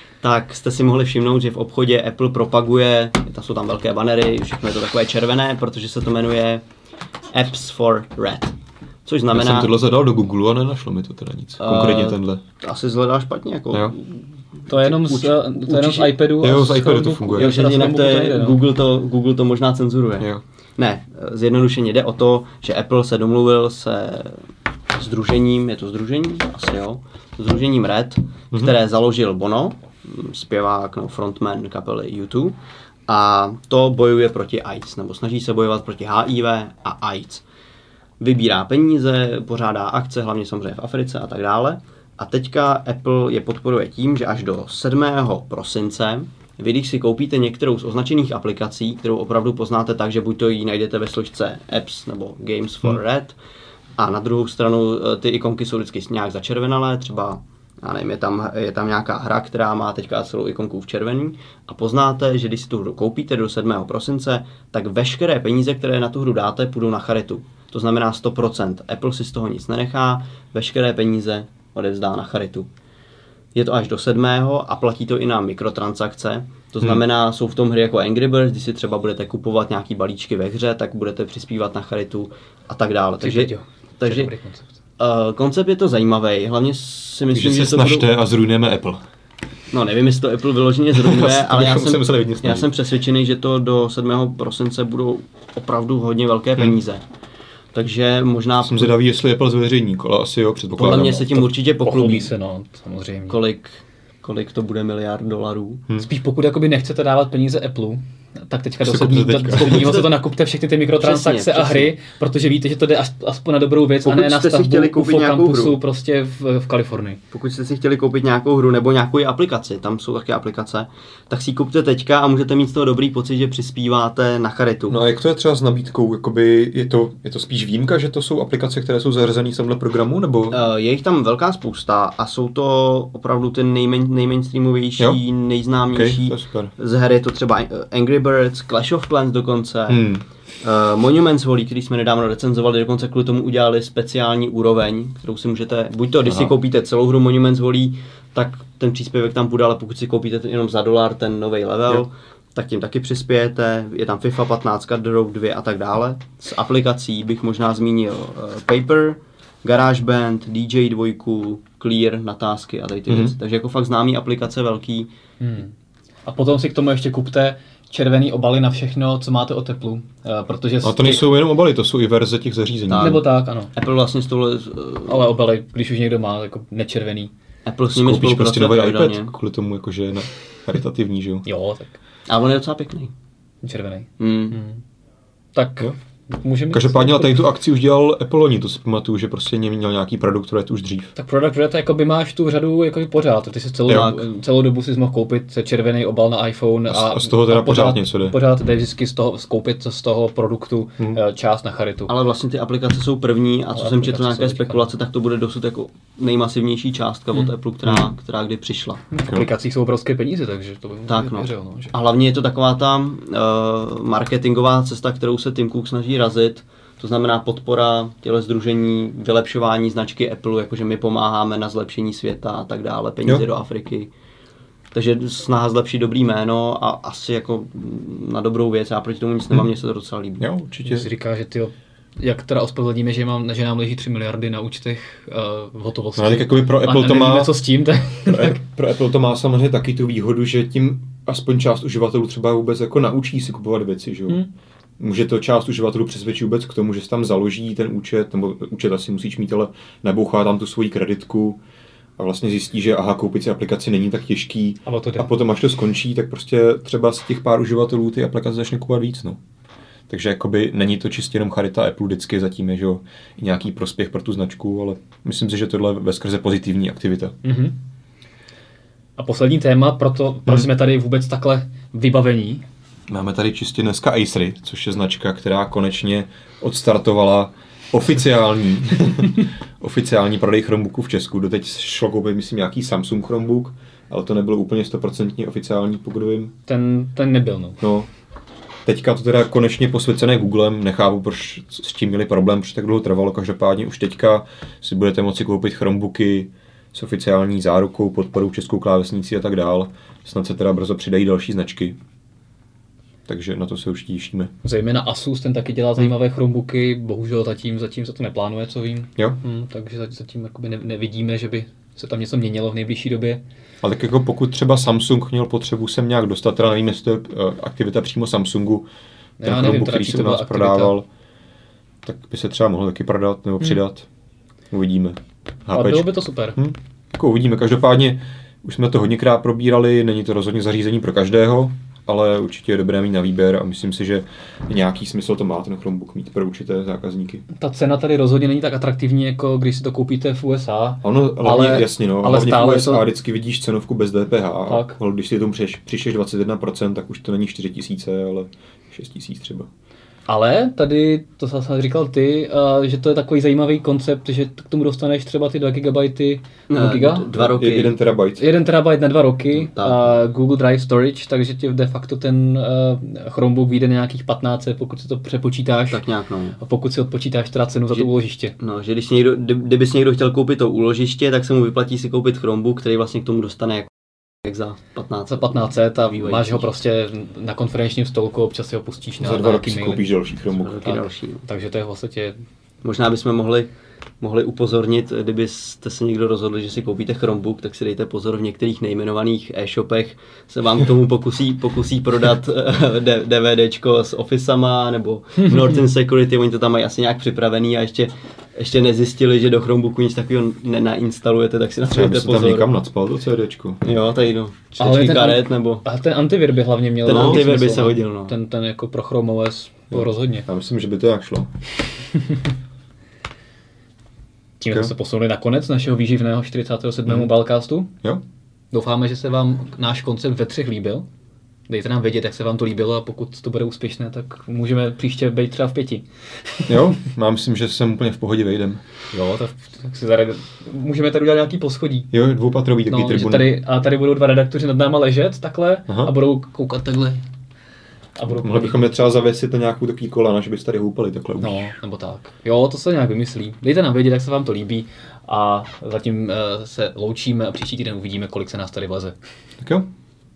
tak jste si mohli všimnout, že v obchodě Apple propaguje, tam jsou tam velké banery, všechno je to takové červené, protože se to jmenuje Apps for Red. Což Já jsem znamená, tohle zadal do Google a nenašlo mi to teda nic. Eh, Konkrétně tenhle. to asi zhledá špatně, jako Jo. To je jenom z, Uč- eh, to je jenom z určitě- iPadu. a Jo, z z iPadu to Chromebooku. funguje. Jo, Jo, Takže teda z jinak vlastně to Chromebooku to je, nejde, no. Google, to, Google to možná cenzuruje. Jo. Ne, zjednodušeně jde o to, že Apple se domluvil se združením, je to združení? Asi jo. Združením Red, mm-hmm. které založil Bono, mm, zpěvák nebo frontman kapely U2. A to bojuje proti AIDS, nebo snaží se bojovat proti HIV a AIDS. Vybírá peníze, pořádá akce, hlavně samozřejmě v Africe a tak dále. A teďka Apple je podporuje tím, že až do 7. prosince vy, když si koupíte některou z označených aplikací, kterou opravdu poznáte tak, že buď to ji najdete ve složce Apps nebo Games for Red, a na druhou stranu eh, ty ikonky jsou vždycky nějak začervenalé, třeba já nevím, je tam, je tam nějaká hra, která má teďka celou ikonku v červený a poznáte, že když si tu hru koupíte do 7. prosince, tak veškeré peníze, které na tu hru dáte, půjdou na charitu. To znamená 100%. Apple si z toho nic nenechá, veškeré peníze odevzdá na charitu. Je to až do 7. a platí to i na mikrotransakce. To znamená, hmm. jsou v tom hry jako Angry Birds, když si třeba budete kupovat nějaký balíčky ve hře, tak budete přispívat na charitu a tak dále. Takže, Ty, jo. To takže je dobrý koncept. Uh, koncept je to zajímavý, hlavně si Takže myslím, se že to budou... snažte a zrujneme Apple. No nevím, jestli to Apple vyloženě zrovna, To ale já bychom se jsem, museli hodně já snažit. jsem přesvědčený, že to do 7. prosince budou opravdu hodně Hmm. velké peníze. Takže možná Jsem zvědavý, jestli Apple zveřejní kola, asi jo, předpokládám. podle mě se tím určitě Pochlubí pochlubí, se, no, samozřejmě. kolik, kolik to bude miliard dolarů. Hmm. Spíš pokud jakoby nechcete dávat peníze Apple, tak teďka do Tak se kupte teďka. sedmého se to nakupte všechny ty mikrotransakce Přesně, a hry, protože víte, že to jde as- aspoň na dobrou věc a Pokud ne na jste si stavbu chtěli koupit UFO nějakou kampusu hru. prostě v, v Kalifornii. Pokud jste si chtěli koupit nějakou hru nebo nějakou její aplikaci, tam jsou také aplikace, tak si ji kupte teďka a můžete mít z toho dobrý pocit, že přispíváte na charitu. No a jak to je třeba s nabídkou? Jakoby je, to, je to spíš výjimka, že to jsou aplikace, které jsou zařazené v tomhle programu? Nebo Eh, Je jich tam velká spousta a jsou to opravdu ty nejmen, nejmainstreamovější, Jo? nejznámější. Ok, to je super. Z her je to třeba eh, Angry Birds, Clash of Clans dokonce, Hmm. hmm. Monuments Valley, který jsme nedávno recenzovali, dokonce kvůli tomu udělali speciální úroveň, kterou si můžete, buď to, když Aha. si Aha. koupíte celou hru Monuments Valley, tak ten příspěvek tam půjde, ale pokud si koupíte ten jenom za dolar ten nový level, Jo. tak tím taky přispějete, je tam FIFA 15, Cut the Road 2 a tak dále. Z aplikací bych možná zmínil uh, Paper, GarageBand, DJ 2, Clear, natázky a tady ty mm-hmm. Mhm. věci. Takže jako fakt známý aplikace velký. Hmm. A potom si k tomu ještě kupte červený obaly na všechno, co máte o teplu, eh, protože... A z No to nejsou jenom obaly, to jsou i verze těch zařízení. Tak. Nebo tak, ano. Apple vlastně s touhle, uh, Ale obaly, když už někdo má jako nečervený, Apple s nimi Koupíš prostě spolupracuje nový iPad pravidelně. kvůli tomu, jakože je na charitativní, že jo? jo, tak A on je docela pěkný. červený. Mm. Hmm. Tak Jo. můžeme... Každopádně ale tady tu akci už dělal Apple loni, to si pamatuju, že prostě měl nějaký produkt, který je tu už dřív. Tak Product Red jakoby máš tu řadu jakoby pořád, ty si celou, Jo. dobu, celou dobu si mohl koupit červený obal na iPhone A z- a z toho teda pořád něco jde. Pořád jde vždycky z toho, skoupit z toho produktu hmm. část na charitu. Ale vlastně ty aplikace jsou první a co Ale jsem četl aplikace nějaké jsou teďka. Hmm. spekulace, tak to bude dosud jako nejmasivnější částka od Apple, která, která kdy přišla. v aplikacích jsou obrovské peníze, takže to bych Tak no. věřil. No, že... A hlavně je to taková ta uh, marketingová cesta, kterou se Tim Cook snaží razit, to znamená podpora těle združení, vylepšování značky Apple, jakože my pomáháme na zlepšení světa a tak dále, peníze Jo. do Afriky. Takže snaha zlepšit dobrý jméno a asi jako na dobrou věc, já proti tomu nic nemám, mně se to docela líbí. Hm. Jo, určitě. Že si říká, že ty jak teda ospravedlníme, že, mám, že nám leží 3 miliardy na účtech uh, v hotovosti. No, tak jakoby pro Apple a, to má- nevíme, co s tím, tak... Pro, App- pro Apple to má samozřejmě taky tu výhodu, že tím aspoň část uživatelů třeba vůbec jako naučí si kupovat věci, že jo. Hmm. Může to část uživatelů přesvědčit vůbec k tomu, že si tam založí ten účet, nebo účet asi musíš mít, ale nebouchá tam tu svoji kreditku a vlastně zjistí, že aha, koupit si aplikaci není tak těžký. A o to jde. a potom, až to skončí, tak prostě třeba z těch pár uživatelů ty aplikace začne kupovat víc, no. Takže jakoby není to čistě jenom charita Apple, vždycky zatím je, že jo, i nějaký prospěch pro tu značku, ale myslím si, že tohle je ve skrze pozitivní aktivita. Mhm. A poslední téma, Mhm. proto, proč jsme tady vůbec takhle vybavení, Máme tady čistě dneska Acery, což je značka, která konečně odstartovala oficiální, oficiální prodej Chromebooků v Česku. Doteď šlo koupit, myslím, nějaký Samsung Chromebook, ale to nebylo úplně stoprocentně oficiální, pokud vím. ten, ten nebyl. No. No, teďka to teda konečně posvěcené Googlem, nechápu, proč s tím měli problém, protože tak dlouho trvalo. Každopádně už teďka si budete moci koupit Chromebooky s oficiální zárukou, podporou českou klávesnici a tak dál. Snad se teda brzo přidají další značky. takže na to se určitě těšíme. Zejména Asus, ten taky Mhm. dělá zajímavé Chromebooky, bohužel zatím, zatím se to neplánuje, co vím. Jo. Hmm, takže zatím, zatím jakoby ne, nevidíme, že by se tam něco měnilo v nejbližší době. Ale tak jako pokud třeba Samsung měl potřebu sem nějak dostat, teda nevím, jestli to je eh, aktivita přímo Samsungu, ten Já nevím, Chromebook, teda, který čí se to u nás byla aktivita. Hmm. prodával, tak by se třeba mohl taky prodat nebo přidat. Uvidíme. A bylo by to super. Hm? Jako uvidíme. Každopádně už jsme to hodněkrát probírali, není to rozhodně zařízení pro každého, ale určitě je dobré mít na výběr a myslím si, že nějaký smysl to má ten Chromebook mít pro určité zákazníky. Ta cena tady rozhodně není tak atraktivní, jako když si to koupíte v USA. Ono, hlavně, ale, jasně, no, ale hlavně stále v USA to- vždycky vidíš cenovku bez DPH, Tak. ale když si tomu přiš, přišeš 21%, tak už to není 4 tisíce, ale 6 tisíc třeba. Ale tady, to zase říkal ty, a že to je takový zajímavý koncept, že k tomu dostaneš třeba ty 2 GB, Ne, no, giga? Eh, d- Dva roky. Je, 1 terabyte. 1 TB na dva roky, Tak. a Google Drive Storage, takže ti de facto ten eh, Chromebook vyjde na nějakých 15, pokud si to přepočítáš. Tak nějak, no. A pokud si odpočítáš teda cenu za to Že- úložiště. No, že když někdo, kdy- kdyby si někdo chtěl koupit to úložiště, tak se mu vyplatí si koupit Chromebook, který vlastně k tomu dostane jako jak za 15. Za 1500 a Vývoj. máš ho prostě na konferenčním stolku, občas si ho pustíš na Za dva na roky nějaký si maily. koupíš další Chromebook. Roky Tak. další. no. Takže to je vlastně Možná bychom mohli, mohli upozornit, kdybyste se někdo rozhodli, že si koupíte Chromebook, tak si dejte pozor, v některých nejmenovaných e-shopech se vám k tomu pokusí, pokusí prodat eh, D- DVDčko s Officema nebo Norton Security, oni to tam mají asi nějak připravený a ještě, ještě nezjistili, že do Chromebooku nic takového nenainstalujete, tak si na to Třeba dejte by se tam pozor. někam nadspal to CDčko. Jo, tady no, Ale čtyřky ten- karet nebo... A ten antivir by hlavně měl. Ten nějaký antivir by smysl, se no. hodil, no. Ten, ten jako pro Chrome OS byl rozhodně. Já myslím, že by to jak šlo. Tím Jo. jsme se posunuli na konec našeho výživného 47. Mhm. Mm. Balcastu. Jo? Doufáme, že se vám náš koncept ve třech líbil. Dejte nám vědět, jak se vám to líbilo a pokud to bude úspěšné, tak můžeme příště být třeba v pěti. Jo? Já myslím, že jsem úplně v pohodě vejdem. Jo, tak, tak si zare... můžeme tady udělat nějaký poschodí. Jo, dvoupatrový takový No, že tribun. tady, a tady budou dva redaktoři nad náma ležet takhle Aha. Aha. a budou koukat takhle. A budou Mohli bychom je třeba zavěsit na nějakou takový kolana, že by se tady houpali takhle. No, nebo tak. Jo, to se nějak vymyslí. Dejte nám vědět, jak se vám to líbí a zatím eh, se loučíme a příští týden uvidíme, kolik se nás tady vleze. Tak jo,